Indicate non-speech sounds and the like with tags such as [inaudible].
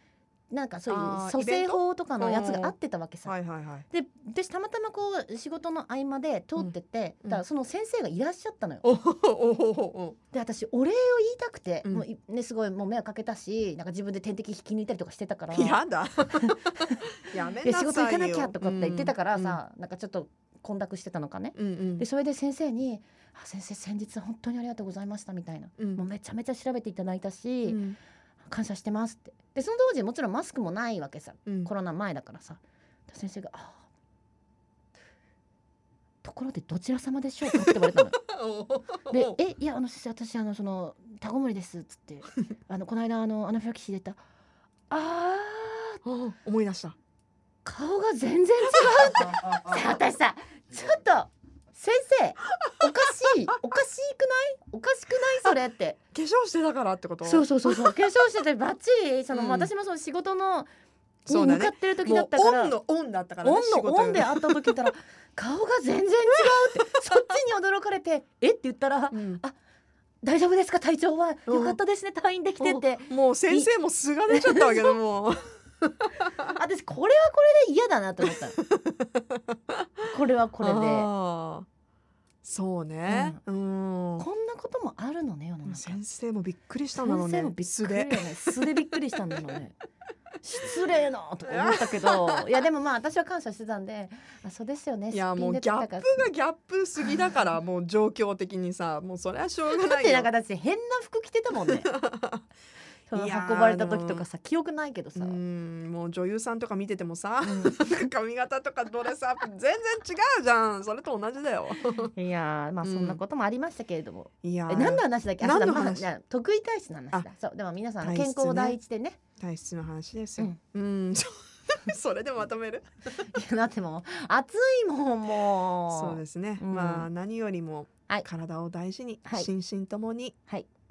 なんかそういうあー蘇イベン生ト法とかのやつがあってたわけさ。はいはいはいで私たまたまこう仕事の合間で通ってて、うんだからその先生がいらっしゃったのよ。おほほおほほおで私お礼を言いたくて、うんもういねすごいもう迷惑かけたしなんか自分で点滴引き抜いたりとかしてたからや [laughs] だやめでなさい仕よ事行かなきゃとかって言ってたからさ、なんかちょっと混濁してたのかね。うんうんでそれで先生に「あ先生先日本当にありがとうございました」みたいな。うんもうめちゃめちゃ調べていただいたし、うん感謝してますってでその当時もちろんマスクもないわけさうんコロナ前だからさ先生が「あーところでどちら様でしょうか?」って言われたのよ [laughs] おほほで「えいやあの先生私あのそのタゴモリです」っつってあのこの間あのアナフィラキシー出た「あーお思い出 [laughs] した顔が全然違う」って私さちょっと先生おかしいおかしくないおかしくないそれって。化粧してたからってことそうそうそうそう化粧しててバッチリその、うん私もその仕事のそにうだ向ねかってる時だもうったかオら、ンのオンだったからオねンのオンで仕会った時言っ [laughs] たら顔が全然違うってそっちに驚かれて [laughs] 「えっ?」て言ったら事よりうん「大丈夫ですか体調はうんよかったですね退院できて」ってもう先生も素が出ちゃったわけだ [laughs] もう私これはこれで嫌だな [laughs] と思ったのこれはこれであーそうねうんこんなこともあるのね世の中先生もびっくりしたんだろうね先生もびっ素くりよでね素でびっくりしたんだろ [laughs] うね失礼なとか思ったけどいやでもまあ私は感謝してたんであそうですよねいやすっぴもんうギ出てャたッかプらがギャップすぎだから [laughs] もう状況的にさもうそれはしょうがだなっいてよなんか私変な服着てたもん [laughs] ねそのいやー運ばれた時とかさ記憶ないけどうさ、んもう女優さんとか見ててもさう髪型とかドレス [laughs] アップ全然違うじゃんそれと同じだよんいやーまあそんなこともありましたけれども、いや [laughs] えー何の話だっけあそうだ何の話まあじゃあ得意体質の話だそうでも皆さんあの健康を第一でね体質の話ですようん、 [laughs] そそれでまとめ [laughs] るいやだってもう暑いもんもそうですね、うんまあ何よりもはい体を大事に、はい心身ともにはい